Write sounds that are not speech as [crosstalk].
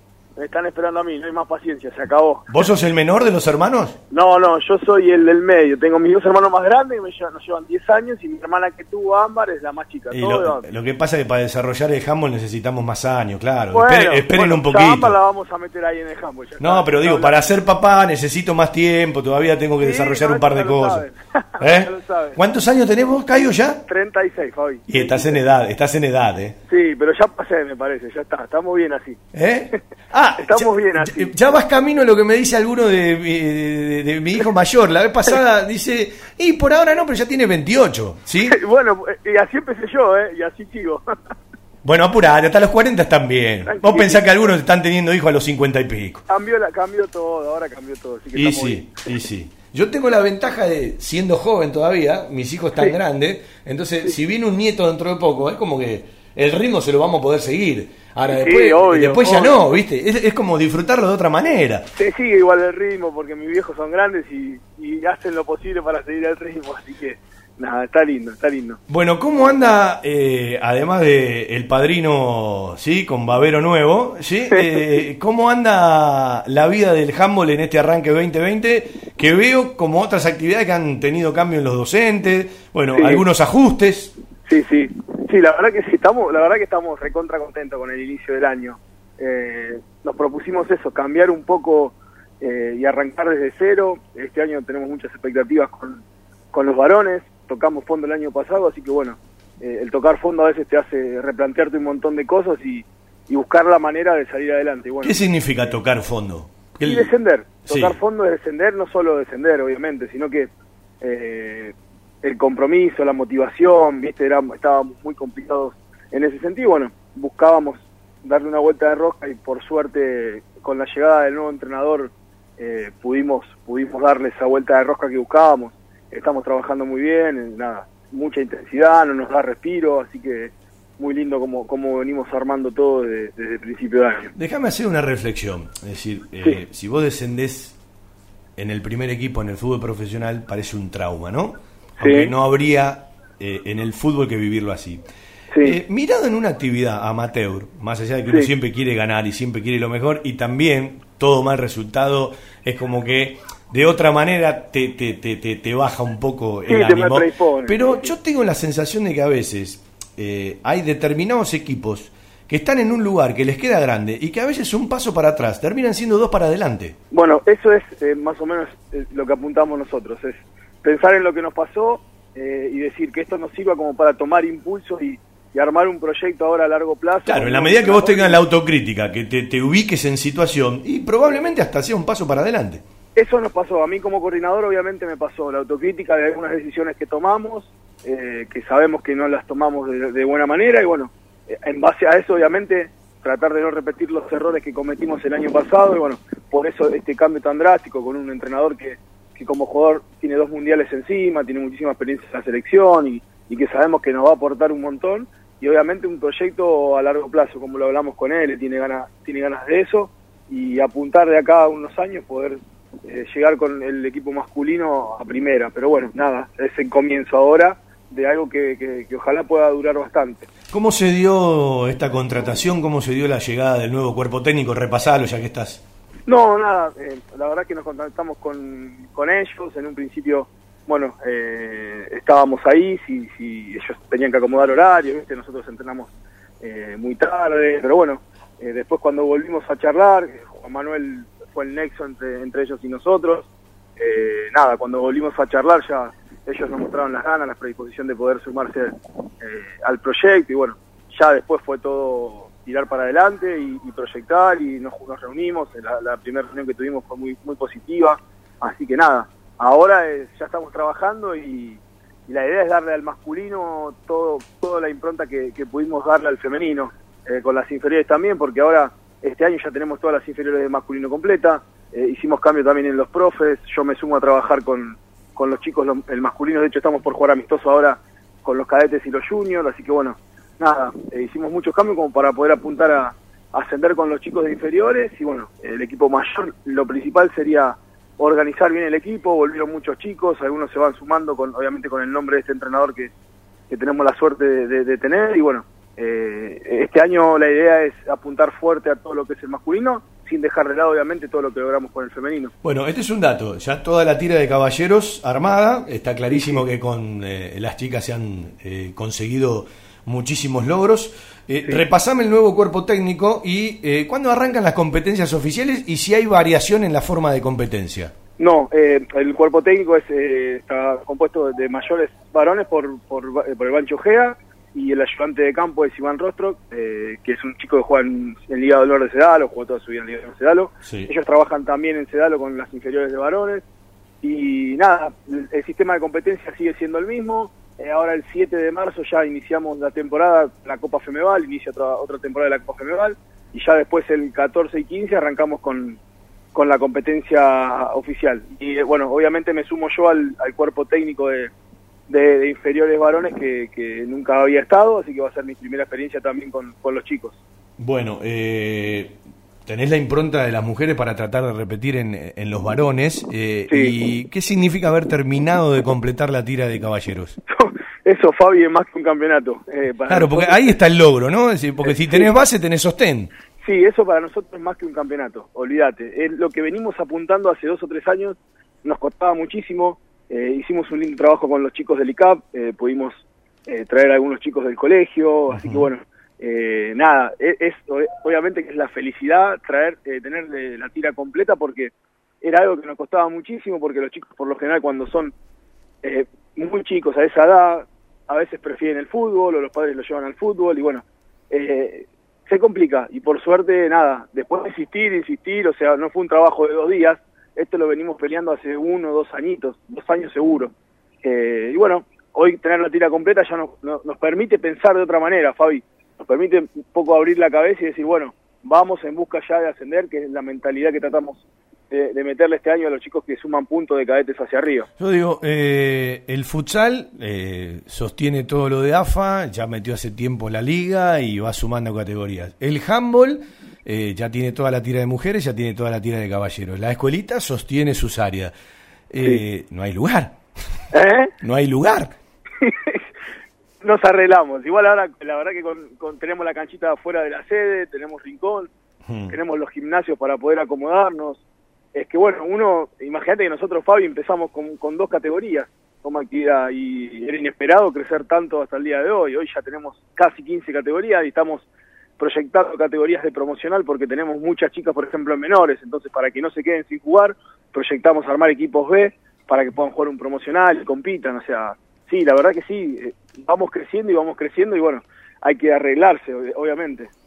me están esperando a mí, no hay más paciencia, se acabó. ¿Vos sos el menor de los hermanos? No, no, yo soy el del medio, tengo mis dos hermanos más grandes que me llevan, nos llevan 10 años y mi hermana que tuvo Ámbar es la más chica. Y lo, que pasa es que para desarrollar el handball necesitamos más años, claro. Bueno, esperen esperen bueno, un ya poquito. Ámbar la vamos a meter ahí en el handball. ya No, pero digo, para ser papá necesito más tiempo, todavía tengo que Sí, desarrollar un par de cosas. saben. [laughs] ¿Eh? Ya lo saben. ¿Cuántos años tenés vos, Cayo, ya? 36, Fabi. Y estás en edad, estás en edad, ¿eh? Sí, pero ya pasé, me parece, ya está, estamos bien así. ¿Eh? [laughs] Ah, estamos bien así. Ya vas camino a lo que me dice alguno de, de- de mi hijo mayor. La vez pasada [laughs] dice, y por ahora no, pero ya tiene 28, ¿sí? bueno, y así empecé yo, ¿eh? Y así sigo. Bueno, apurate, hasta los 40 están bien. Vos pensás que algunos están teniendo hijos a los 50 y pico. cambió, la, cambió todo, ahora cambió todo. Así que Y sí, y sí. Yo tengo la ventaja de, siendo joven todavía, mis hijos están Sí. grandes, entonces si viene un nieto dentro de poco, es como que el ritmo se lo vamos a poder seguir. Ahora Sí, después, obvio, después ya no, ¿viste? Es, es como disfrutarlo de otra manera. Se sigue igual el ritmo porque mis viejos son grandes y, y hacen lo posible para seguir el ritmo, así que nada, está lindo, está lindo. Bueno, ¿cómo anda, eh, además de el padrino, sí, con Babero Nuevo, sí? [laughs] Eh, ¿Cómo anda la vida del handball en este arranque 2020? Que veo como otras actividades que han tenido cambio en los docentes, bueno, Sí. algunos ajustes. Sí, sí, sí, la verdad que sí, estamos, la verdad que estamos recontra contentos con el inicio del año. Eh, nos propusimos eso, cambiar un poco eh, y arrancar desde cero. Este año tenemos muchas expectativas con, con los varones, tocamos fondo el año pasado, así que bueno, eh, el tocar fondo a veces te hace replantearte un montón de cosas y, y buscar la manera de salir adelante. Y bueno, ¿Qué significa tocar fondo? y descender. Sí. Tocar fondo es descender, no solo descender, obviamente, sino que eh, el compromiso, la motivación, viste, era, estábamos muy complicados en ese sentido. Bueno, buscábamos darle una vuelta de rosca y por suerte con la llegada del nuevo entrenador eh, pudimos pudimos darle esa vuelta de rosca que buscábamos. Estamos trabajando muy bien, nada, mucha intensidad, no nos da respiro, así que muy lindo como, como venimos armando todo desde, desde el principio de año. Déjame hacer una reflexión. Es decir, eh, si vos descendés en el primer equipo en el fútbol profesional, parece un trauma, ¿no? Aunque no habría eh, en el fútbol que vivirlo así. Eh, mirado en una actividad amateur, más allá de que uno Sí. siempre quiere ganar y siempre quiere lo mejor, y también todo mal resultado es como que de otra manera te, te, te, te, te baja un poco Sí, el me ánimo. Pero yo tengo la sensación de que a veces eh, hay determinados equipos que están en un lugar que les queda grande y que a veces un paso para atrás terminan siendo dos para adelante. Bueno, eso es eh, más o menos eh, lo que apuntamos nosotros, es pensar en lo que nos pasó eh, y decir que esto nos sirva como para tomar impulso y, y armar un proyecto ahora a largo plazo. Claro, en la medida que vos tengas la autocrítica, que te, te ubiques en situación y probablemente hasta sea un paso para adelante. Eso nos pasó, a mí como coordinador obviamente me pasó la autocrítica de algunas decisiones que tomamos, eh, que sabemos que no las tomamos de, de buena manera y bueno, eh, en base a eso obviamente tratar de no repetir los errores que cometimos el año pasado y bueno, por eso este cambio tan drástico con un entrenador que, que como jugador tiene dos mundiales encima, tiene muchísima experiencia en la selección y, y que sabemos que nos va a aportar un montón y obviamente un proyecto a largo plazo, como lo hablamos con él, tiene ganas, tiene ganas de eso y apuntar de acá a unos años poder eh, llegar con el equipo masculino a primera. Pero bueno, nada, es el comienzo ahora de algo que, que- que ojalá pueda durar bastante. ¿Cómo se dio esta contratación? ¿Cómo se dio la llegada del nuevo cuerpo técnico? Repasalo ya que estás. No, nada, eh, la verdad que nos contactamos con, con ellos, en un principio, bueno, eh, estábamos ahí, si, si ellos tenían que acomodar horario, ¿viste? nosotros entrenamos eh, muy tarde, pero bueno, eh, después cuando volvimos a charlar, eh, Juan Manuel fue el nexo entre, entre ellos y nosotros, eh, nada, cuando volvimos a charlar ya ellos nos mostraron las ganas, la predisposición de poder sumarse eh, al proyecto y bueno, ya después fue todo tirar para adelante y, y proyectar y nos, nos reunimos, la, la primera reunión que tuvimos fue muy, muy positiva, así que nada, ahora eh, ya estamos trabajando y, y la idea es darle al masculino todo, toda la impronta que, que pudimos darle al femenino. eh, con las inferiores también, porque ahora este año ya tenemos todas las inferiores de masculino completa, eh, hicimos cambio también en los profes, yo me sumo a trabajar con, con los chicos, lo- el masculino, de hecho estamos por jugar amistoso ahora con los cadetes y los juniors, así que bueno, nada, eh, hicimos muchos cambios como para poder apuntar a, ascender con los chicos de inferiores y bueno, el equipo mayor, lo principal sería organizar bien el equipo, volvieron muchos chicos, algunos se van sumando con obviamente con el nombre de este entrenador que, que tenemos la suerte de tener y bueno, eh, este año la idea es apuntar fuerte a todo lo que es el masculino, sin dejar de lado obviamente todo lo que logramos con el femenino. Bueno, este es un dato. Ya toda la tira de caballeros armada. Está clarísimo que con eh, las chicas se han eh, conseguido muchísimos logros. Eh, Repasame el nuevo cuerpo técnico y eh, cuándo arrancan las competencias oficiales y si hay variación en la forma de competencia. No, eh, el cuerpo técnico es, eh, está compuesto de mayores varones por, por, por el Bancho Gea y el ayudante de campo es Iván Rostro, eh, que es un chico que juega en, en Liga de Honor de Sedalo, jugó toda su vida en Liga de Honor de Sedalo. Sí. Ellos trabajan también en Sedalo con las inferiores de varones. Y nada, el, el sistema de competencia sigue siendo el mismo. Eh, ahora el 7 de marzo ya iniciamos la temporada, la Copa Femeval, inicia otra, otra temporada de la Copa Femeval. Y ya después el 14 y 15 arrancamos con, con la competencia oficial. Y eh, bueno, obviamente me sumo yo al, al cuerpo técnico de, de, de inferiores varones que, que nunca había estado, así que va a ser mi primera experiencia también con, con los chicos. Bueno, eh, tenés la impronta de las mujeres para tratar de repetir en, en los varones. eh, ¿Y qué significa haber terminado de completar la tira de caballeros? [laughs] Eso, Fabi, es más que un campeonato. eh, para Claro, porque ahí está el logro, ¿no? Es decir, porque si tenés base, tenés sostén. Sí, eso para nosotros es más que un campeonato, olvídate. Es lo que venimos apuntando hace dos o tres años, nos costaba muchísimo. Eh, hicimos un lindo trabajo con los chicos del ICAP, eh, pudimos eh, traer a algunos chicos del colegio, así que bueno, eh, nada, es, es- obviamente que es la felicidad traer, eh, tener eh, la tira completa porque era algo que nos costaba muchísimo porque los chicos por lo general cuando son eh, muy chicos a esa edad a veces prefieren el fútbol o los padres lo llevan al fútbol y bueno, eh, se complica y por suerte nada, después de insistir, insistir, o sea, no fue un trabajo de dos días, esto lo venimos peleando hace uno o dos añitos, dos años seguro. Eh, y bueno, hoy tener la tira completa ya nos, nos, nos permite pensar de otra manera, Fabi, nos permite un poco abrir la cabeza y decir, bueno, vamos en busca ya de ascender, que es la mentalidad que tratamos de, de meterle este año a los chicos que suman puntos de cadetes hacia arriba. Yo digo, eh, el futsal eh, sostiene todo lo de AFA, ya metió hace tiempo la liga y va sumando categorías. El handball eh, ya tiene toda la tira de mujeres, ya tiene toda la tira de caballeros. La escuelita sostiene sus áreas. Eh, No hay lugar. ¿Eh? [laughs] No hay lugar. [laughs] nos arreglamos. Igual ahora, la verdad que con, con- tenemos la canchita afuera de la sede, tenemos rincón, tenemos los gimnasios para poder acomodarnos. Es que bueno, uno, imagínate que nosotros, Fabi, empezamos con, con dos categorías como actividad y era inesperado crecer tanto hasta el día de hoy. Hoy ya tenemos casi 15 categorías y estamos proyectando categorías de promocional porque tenemos muchas chicas, por ejemplo, en menores. Entonces, para que no se queden sin jugar, proyectamos armar equipos B para que puedan jugar un promocional y compitan. O sea, sí, la verdad que sí, eh, vamos creciendo y vamos creciendo y bueno, hay que arreglarse, ob- obviamente.